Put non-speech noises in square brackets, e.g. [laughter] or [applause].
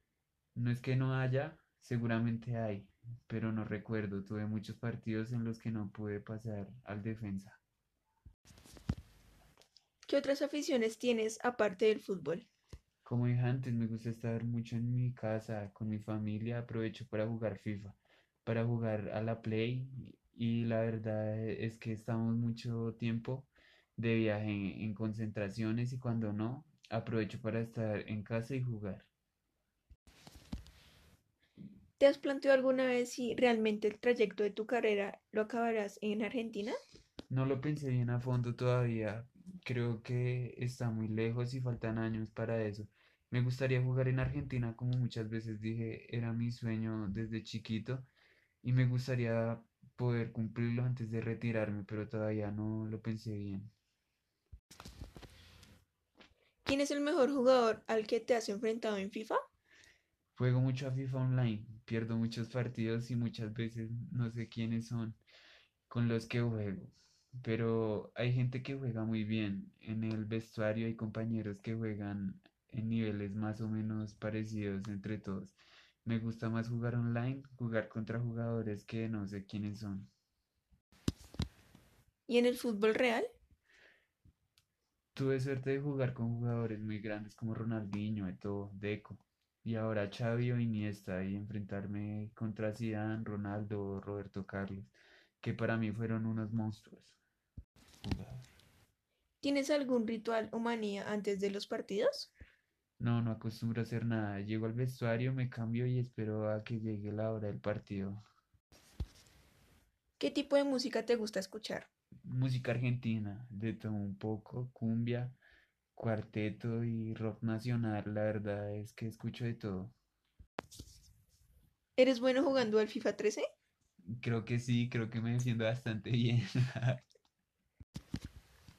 No es que no haya, seguramente hay, pero no recuerdo. Tuve muchos partidos en los que no pude pasar al defensa. ¿Qué otras aficiones tienes aparte del fútbol? Como dije antes, me gusta estar mucho en mi casa, con mi familia, aprovecho para jugar FIFA, para jugar a la Play y la verdad es que estamos mucho tiempo de viaje en, en concentraciones y cuando no, aprovecho para estar en casa y jugar. ¿Te has planteado alguna vez si realmente el trayecto de tu carrera lo acabarás en Argentina? No lo pensé bien a fondo todavía. Creo que está muy lejos y faltan años para eso. Me gustaría jugar en Argentina, como muchas veces dije, era mi sueño desde chiquito y me gustaría poder cumplirlo antes de retirarme, pero todavía no lo pensé bien. ¿Quién es el mejor jugador al que te has enfrentado en FIFA? Juego mucho a FIFA Online, pierdo muchos partidos y muchas veces no sé quiénes son con los que juego. Pero hay gente que juega muy bien. En el vestuario hay compañeros que juegan en niveles más o menos parecidos entre todos. Me gusta más jugar online, jugar contra jugadores que no sé quiénes son. ¿Y en el fútbol real? Tuve suerte de jugar con jugadores muy grandes como Ronaldinho, Eto'o, Deco. Y ahora Xavi o Iniesta y enfrentarme contra Zidane, Ronaldo o Roberto Carlos, que para mí fueron unos monstruos. ¿Tienes algún ritual o manía antes de los partidos? No, no acostumbro a hacer nada. Llego al vestuario, me cambio y espero a que llegue la hora del partido. ¿Qué tipo de música te gusta escuchar? Música argentina, de todo un poco, cumbia, cuarteto y rock nacional. La verdad es que escucho de todo. ¿Eres bueno jugando al FIFA 13? Creo que sí, creo que me defiendo bastante [laughs] bien.